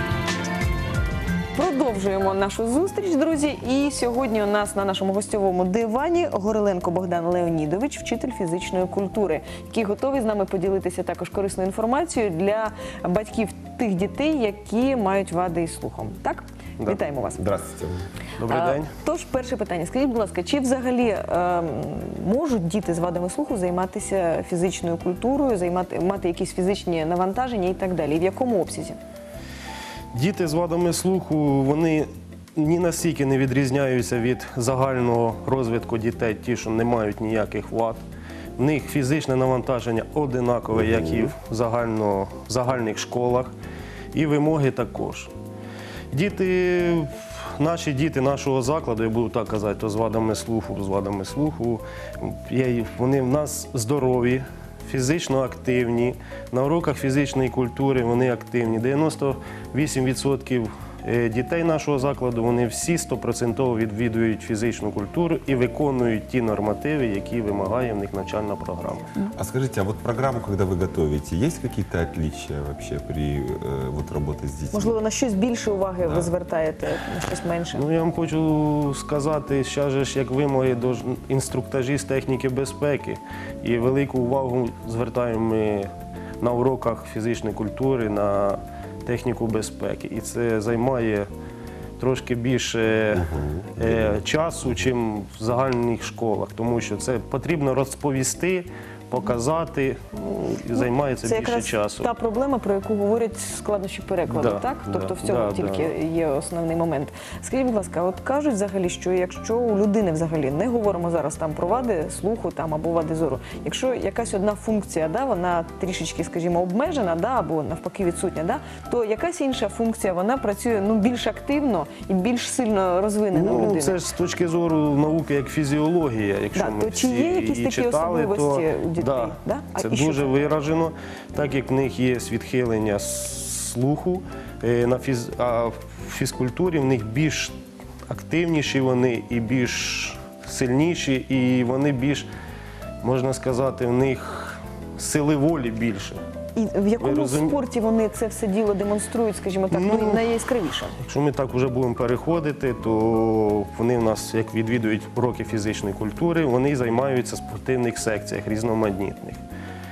Продовжуємо нашу зустріч, друзі. І сьогодні у нас на нашому гостьовому дивані Гореленко Богдан Леонідович, вчитель фізичної культури, який готовий з нами поділитися також корисною інформацією для батьків тих дітей, які мають вади із слухом. Так, Да. вітаємо вас. Здравствуйте. Добрий А, день. Тож, перше питання. Скажіть, будь ласка, чи взагалі ем, можуть діти з вадами слуху займатися фізичною культурою, займати мати якісь фізичні навантаження і так далі? І в якому обсязі? Діти з вадами слуху вони ні настільки не відрізняються від загального розвитку дітей, ті, що не мають ніяких вад. В них фізичне навантаження одинакове, як і в загально, в загальних школах, і вимоги також. Діти, наші діти нашого закладу, я буду так казати, то з вадами слуху, з вадами слуху, вони в нас здорові, фізично активні. На уроках фізичної культури вони активні. 98% е, дітей нашого закладу вони всі 100% відвідують фізичну культуру і виконують ті нормативи, які вимагає в них навчальна програма. А скажите, а вот программу, когда вы готовите, есть какие-то отличия вообще при вот работе с детьми? Можливо, на щось більше уваги ви звертаєте, на щось менше. Ну я вам хочу сказати, ще ж як вимоги до ж- інструктажі з техніки безпеки. І велику увагу звертаємо ми на уроках фізичної культури на техніку безпеки. І це займає трошки більше е, часу, чим в загальних школах, тому що це потрібно розповісти. Показати ну, займається Це більше якраз часу. та проблема, про яку говорять складнощі перекладу, Да, так? да, Тобто в цьому да, тільки є основний момент. Скажіть, будь ласка, от кажуть взагалі, що якщо у людини взагалі не говоримо зараз там про вади слуху там або вади зору, якщо якась одна функція, да, вона трішечки, скажімо, обмежена, да, або навпаки відсутня, да, то якась інша функція вона працює ну більш активно і більш сильно розвинена у Ну, людини. це ж з точки зору науки як фізіологія. Якщо Да, ми то чи всі є якісь її такі читали, особливості то у дітей? Да, Да? А це і що дуже виражено, так як в них є відхилення слуху, е, на фіз... а в фізкультурі в них більш активніші вони і більш сильніші, і вони більш, можна сказати, в них сили волі більше. І в якому розумі- спорті вони це все діло демонструють, скажімо так, ну, Ну, найяскравіше? Якщо ми так вже будемо переходити, то вони в нас як відвідують уроки фізичної культури, вони займаються в спортивних секціях різноманітних.